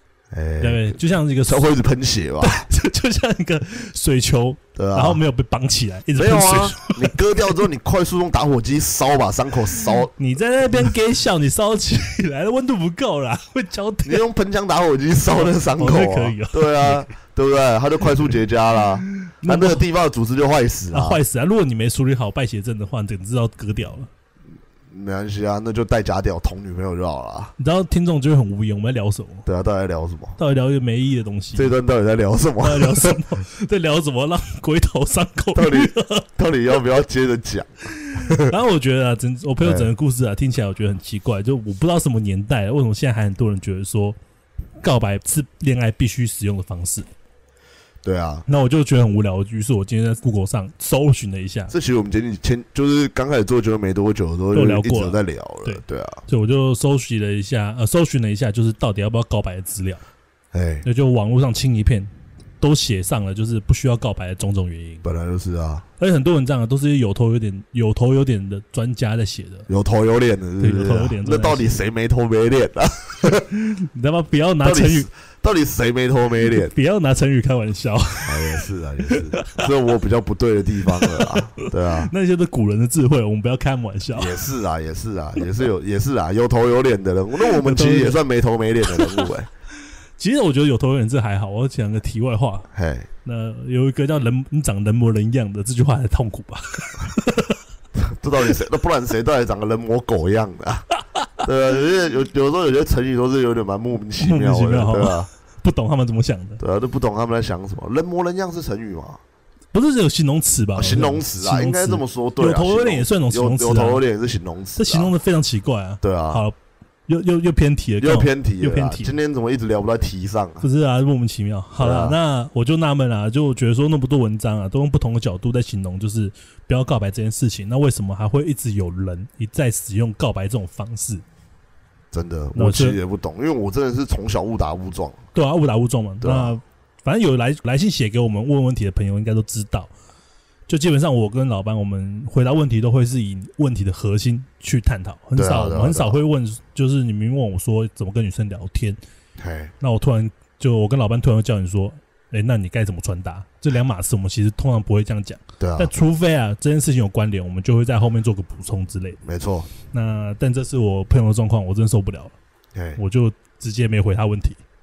哎，对不对？就像一个才会一直喷血吧？就 就像一个水球，对啊，然后没有被绑起来，一直没喷有水啊。你割掉之后，你快速用打火机烧把伤 口烧，你在那边给笑，你烧起来了，温度不够啦， 会焦你掉。用喷枪打火机烧那个伤口、哦啊那可以哦 对啊，对不对？它就快速结痂啦，它那个地方的组织就坏死啊，了。坏死啊！如果你没处理好败血症的话，你整只要割掉了。没关系啊，那就戴假屌捅女朋友就好了。你知道听众就会很无言，我们在聊什么？对啊，到底在聊什么？到底聊一个没意义的东西？这一段到底在聊什 么？到底聊什么？在聊什么？让鬼头伤口到底到底要不要接着讲？ 然后我觉得啊，整我朋友对整个故事啊，听起来我觉得很奇哎怪，就我不知道什么年代，为什么现在还很多人觉得说告白是恋爱必须使用的方式？对啊，那我就觉得很无聊，于是我今天在 Google 上搜寻了一下，这其实我们前几前就是刚开始做节目没多久的时候，都就聊一直过了有在聊了对。对啊，所以我就搜寻了一下，呃，搜寻了一下，就是到底要不要告白的资料，哎，那就网络上清一片。都写上了，就是不需要告白的种种原因，本来就是啊，而且很多文章啊都是有头有点、有头有点的专家在写的。有头有脸的，是不对是有头有啊？脸那到底谁没头没脸啊？你他妈不要拿到成底语是，到底谁没头 没脸？不要拿成语开玩笑， 啊，也是啊，也是， 这我比较不对的地方了啦。对啊，那些都是古人的智慧，我们不要开他们玩笑。也是啊，也是啊，也是有，也是啊，有头有脸的人物。 那我们其实也算没头没脸的人物哎、其实我觉得有头有脸这还好。我讲个题外话，嘿，那有一个叫“人你长人模人样的”这句话才痛苦吧？这到底谁？那不然谁到底长得人模狗样 的、啊？对啊，有些有有时候有些成语都是有点蛮莫名其妙莫名其的，妙对啊，不懂他们怎么想的，对啊，都不懂他们在想什么。人模人样是成语吗？不是只有形容词吧？啊形容词啊，形容应该这么说。对啊，有头有脸也算一种形形容容词词有啊有头有脸也是形容词、啊。这形容的非常奇怪啊。对啊，好，又又又偏题了，又干嘛偏题了啦，又偏题今天怎么一直聊不到题上啊？不是啊，莫名其妙。好了，对啊那我就纳闷啦，就我觉得说那么多文章啊，都用不同的角度在形容，就是不要告白这件事情。那为什么还会一直有人一再使用告白这种方式？真的，那我我觉其得实也不懂，因为我真的是从小误打误撞。对啊，误打误撞嘛。对啊那反正有来来信写给我们问问题的朋友，应该都知道。就基本上我跟老班，我们回答问题都会是以问题的核心去探讨，很对啊少、对啊很少对会问，就是你明明问我说怎么跟女生聊天，嘿，那我突然就我跟老班突然叫你说，哎、那你该怎么穿搭？这两码事我们其实通常不会这样讲，对啊但，除非啊这件事情有关联，我们就会在后面做个补充之类的。没错，那但这是我朋友的状况，我真受不了了，嘿，我就直接没回他问题。